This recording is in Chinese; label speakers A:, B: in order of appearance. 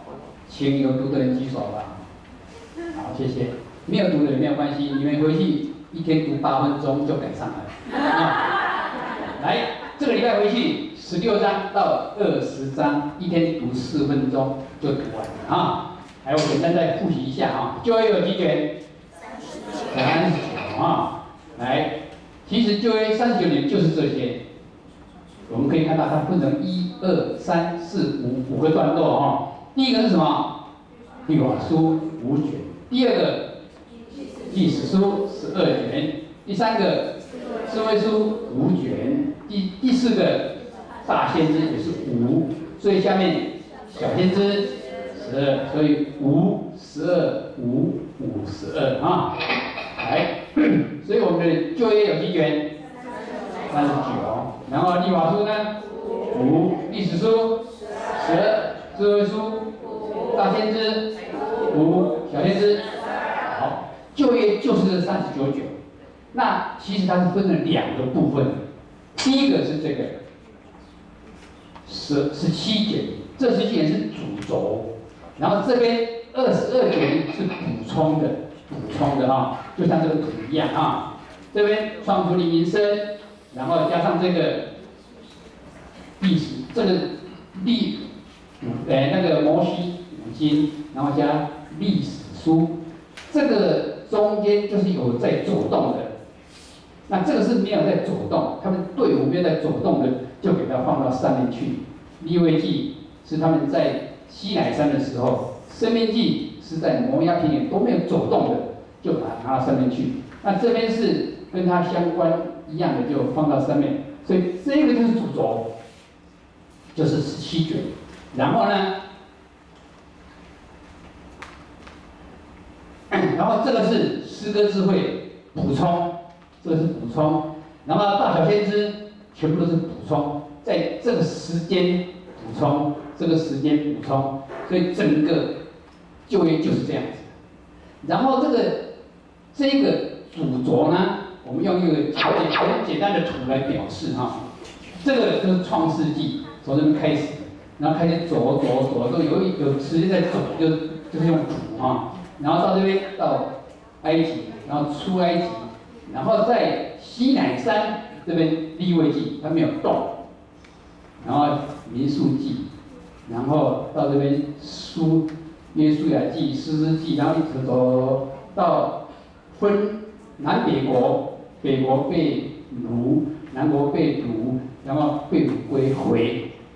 A: 请有读的人举手吧。好，谢谢。没有读的人没有关系，你们回去一天读八分钟就赶上了。啊、来，这个礼拜回去十六章到二十章，一天读四分钟就读完了啊。来，我简单再复习一下啊，就业有几卷？三十九啊。来，其实就业三十九年就是这些。我们可以看到它分成一二三四五五个段落哈。第一个是什么？律法书五卷。第二个历史书十二卷。第三个智慧书五卷。第第四个大先知也是五，所以下面小先知十二，所以五十二五五十二啊。来，所以我们的就业有几卷？三十九。然后立法书呢？五，历史书十二，智慧书大先知五，小先知。好，就业就是这三十九卷。那其实它是分了两个部分，第一个是这个十十七卷，这十七卷是主轴，然后这边二十二卷是补充的，补充的啊，就像这个图一样啊，这边创出的民生。然后加上这个历史，这个历，哎，那个摩西五经，然后加历史书，这个中间就是有在走动的。那这个是没有在走动，他们队伍没有在走动的，就给它放到上面去。利未记是他们在西乃山的时候，生命记是在摩崖平原都没有走动的，就把它拿到上面去。那这边是跟它相关。一样的就放到上面，所以这个就是主轴，就是十七卷。然后呢，然后这个是诗歌智慧补充，这个是补充。然后大小先知全部都是补充，在这个时间补充，这个时间补充，所以整个就业就是这样子。然后这个这个主轴呢？我们用一个简很简单的图来表示哈，这个就是创世纪从这边开始，然后开始走走走，都有有时间在走，就就是用图哈，然后到这边到埃及，然后出埃及，然后在西乃山这边立位记它没有动，然后民数记，然后到这边书约书亚记、诗诗记，然后一直走到分南北国。北国被掳，南国被掳，然后被掳归回，